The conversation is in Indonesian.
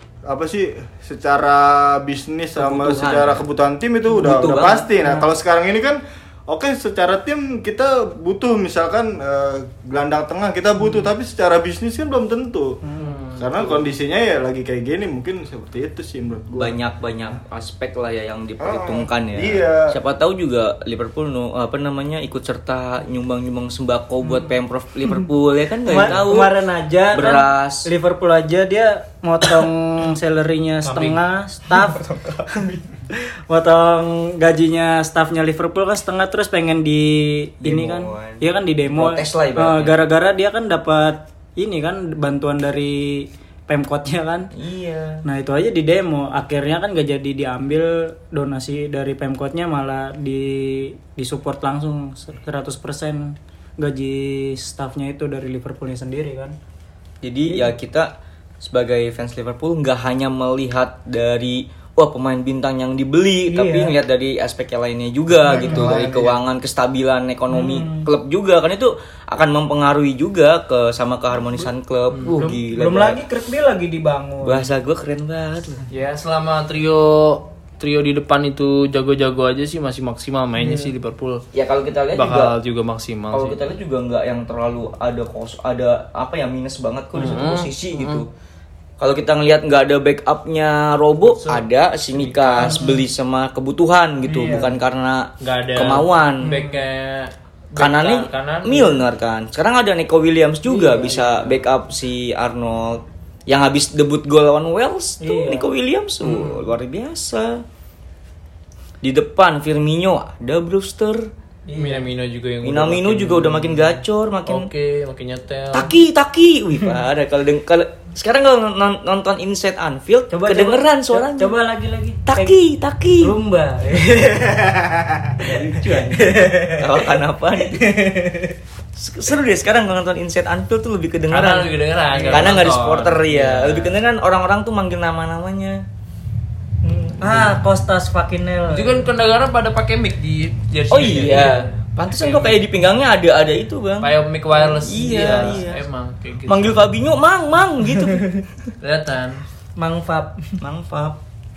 apa sih secara bisnis sama Kebutuhan. secara kebutuhan tim itu udah Butuh udah banget. pasti. Nah, kalau sekarang ini kan oke secara tim kita butuh misalkan eh, gelandang tengah kita butuh tapi secara bisnis kan belum tentu. Karena kondisinya ya lagi kayak gini mungkin seperti itu sih menurut gua. banyak-banyak aspek lah ya yang diperhitungkan ya. Ah, iya. Siapa tahu juga Liverpool no, apa namanya ikut serta nyumbang-nyumbang sembako buat Pemprov Liverpool ya kan nggak Kemar- tahu. Hmm. kemarin aja kan beras. Liverpool aja dia motong salary-nya setengah staff motong gajinya staffnya Liverpool kan setengah terus pengen di ini kan Demoan. iya kan di demo Protes lah Eh, ibaratnya. gara-gara dia kan dapat ini kan bantuan dari Pemkotnya kan Iya. nah itu aja di demo akhirnya kan gak jadi diambil donasi dari Pemkotnya malah di disupport langsung 100% gaji staffnya itu dari Liverpoolnya sendiri kan Jadi Iya. ya kita sebagai fans Liverpool nggak hanya melihat dari wah pemain bintang yang dibeli, Iya. tapi ngelihat dari aspek yang lainnya juga gitu, dari keuangan, kestabilan ekonomi Hmm. klub juga kan itu akan mempengaruhi juga ke sama keharmonisan klub. Wah, gila, belum Bray. lagi Kirk Bill lagi dibangun Bahasa gue keren banget loh. Ya selama trio trio di depan itu jago-jago aja sih masih maksimal mainnya sih Liverpool. Ya kalau kita lihat juga Bakal juga maksimal kalau sih. kita lihat juga nggak yang terlalu ada kos ada apa ya minus banget kok di satu posisi gitu. Kalau kita ngelihat nggak ada backupnya Robo, ada si Mikas beli sama kebutuhan gitu, bukan karena Mm-hmm. Iya. Nggak ada kemauan. Backnya Kanannya back kanan. Iya, Milner kan. Sekarang ada Nico Williams juga bisa backup si Arnold yang habis debut gol lawan Wales Iya. tuh Nico Williams Hmm. Wah, luar biasa. Di depan Firmino ada Brewster. Minamino juga yang udah Iya. Minamino makin- juga udah makin gacor, makin Oke, makin nyetel. taki taki. Wih, ada kalau deng- kalau- sekarang kalau non- nonton Inside Anfield kedengeran suaranya. coba lagi lagi taki taki. rumba Tawakan apa nih? S- Seru deh sekarang kalau nonton Inside Anfield tuh lebih Karena kedengeran. lebih kedengeran. Karena nggak ada nonton. supporter ya, lebih kedengeran orang-orang tuh manggil nama-namanya. ah Kostas Fakinel Itu kan kedengaran pada pakai mic di jersey. Oh iya, pantesan kok kayak di pinggangnya ada ada itu bang. Pakai mic wireless. Iya, iya. Emang kayak gitu. Manggil Fabinho, mang mang gitu. Kelihatan. Mang Fab mang Fab.